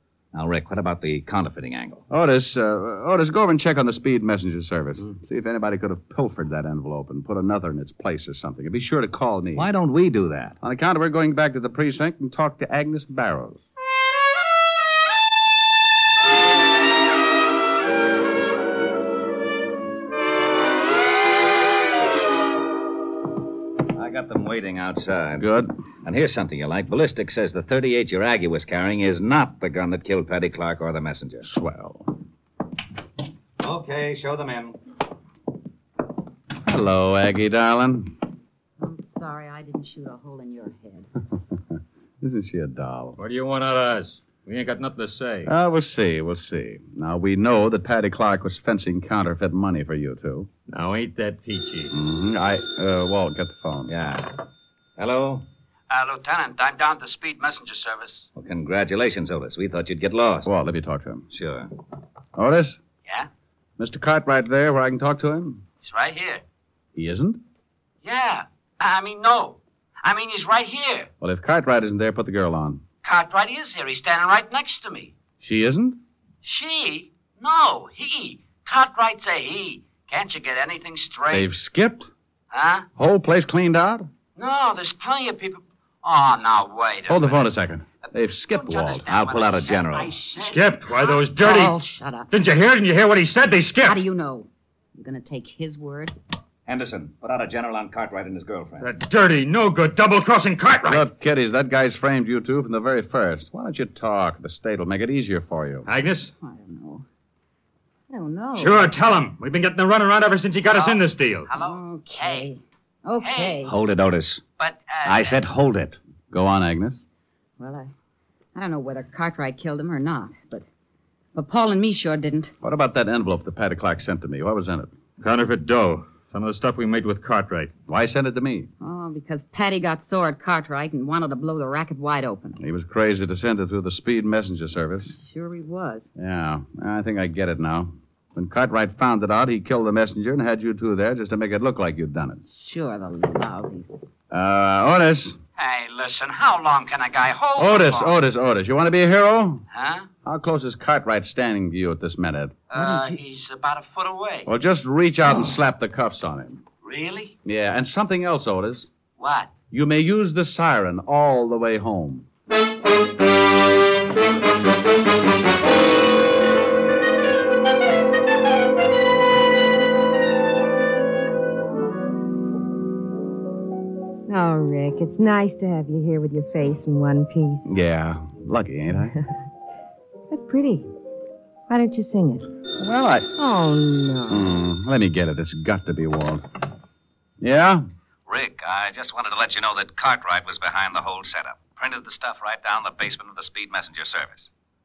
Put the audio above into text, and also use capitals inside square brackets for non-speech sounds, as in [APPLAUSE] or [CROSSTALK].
Now, Rick, what about the counterfeiting angle? Otis, uh, Otis, go over and check on the speed messenger service. Hmm. See if anybody could have pilfered that envelope and put another in its place or something. And be sure to call me. Why don't we do that? On account of her going back to the precinct and talk to Agnes Barrows. I got them waiting outside. Good. And here's something you like. Ballistic says the 38 your Aggie was carrying is not the gun that killed Patty Clark or the messenger. Swell. Okay, show them in. Hello, Aggie, darling. I'm sorry I didn't shoot a hole in your head. [LAUGHS] Isn't she a doll? What do you want out of us? We ain't got nothing to say. Uh, we'll see, we'll see. Now, we know that Patty Clark was fencing counterfeit money for you two. now, ain't that peachy? Mm-hmm. I, uh, Walt, get the phone. Yeah. Hello? Uh, Lieutenant, I'm down to Speed Messenger Service. Well, congratulations, Otis. We thought you'd get lost. Walt, let me talk to him. Sure. Otis? Yeah? Mr. Cartwright there where I can talk to him? He's right here. He isn't? Yeah. I mean, no. I mean, he's right here. Well, if Cartwright isn't there, put the girl on. Cartwright is here. He's standing right next to me. She isn't? She? No, he. Cartwright's a he. Can't you get anything straight? They've skipped? Huh? Whole place cleaned out? No, there's plenty of people. Oh, now wait. A Hold the minute. phone a second. They've skipped, Don't you Walt. understand I'll what pull I out a said? general. I said- Skipped? Why, those dirty. Oh, shut up. Didn't you hear? Didn't you hear what he said? They skipped. How do you know? You're going to take his word? Henderson, put out a general on Cartwright and his girlfriend. That dirty, no good, double crossing Cartwright. Look, kiddies, that guy's framed you two from the very first. Why don't you talk? The state will make it easier for you. Agnes? I don't know. I don't know. Sure, tell him. We've been getting the runaround ever since he got us in this deal. Hello? Okay. Okay. Hold it, Otis. But, uh. I said hold it. Go on, Agnes. Well, I, I don't know whether Cartwright killed him or not, but, but Paul and me sure didn't. What about that envelope that Patty Clark sent to me? What was in it? Counterfeit dough. Some of the stuff we made with Cartwright. Why send it to me? Oh, because Patty got sore at Cartwright and wanted to blow the racket wide open. He was crazy to send it through the speed messenger service. Sure he was. Yeah, I think I get it now. When Cartwright found it out, he killed the messenger and had you two there just to make it look like you'd done it. Sure, the lousy. Uh, Otis. Hey, listen, how long can a guy hold? it Otis, oh. for? Otis, Otis. You want to be a hero? Huh? How close is Cartwright standing to you at this minute? Uh, he's about a foot away. Well, just reach out and slap the cuffs on him. Really? Yeah, and something else, Otis. What? You may use the siren all the way home. Oh, Rick, it's nice to have you here with your face in one piece. Yeah, lucky, [LAUGHS] ain't I? That's pretty. Why don't you sing it? well, I. Oh, no. Hmm, let me get it. It's got to be Walt. Yeah? Rick, I just wanted to let you know that Cartwright was behind the whole setup. Printed the stuff right down the basement of the Speed Messenger service.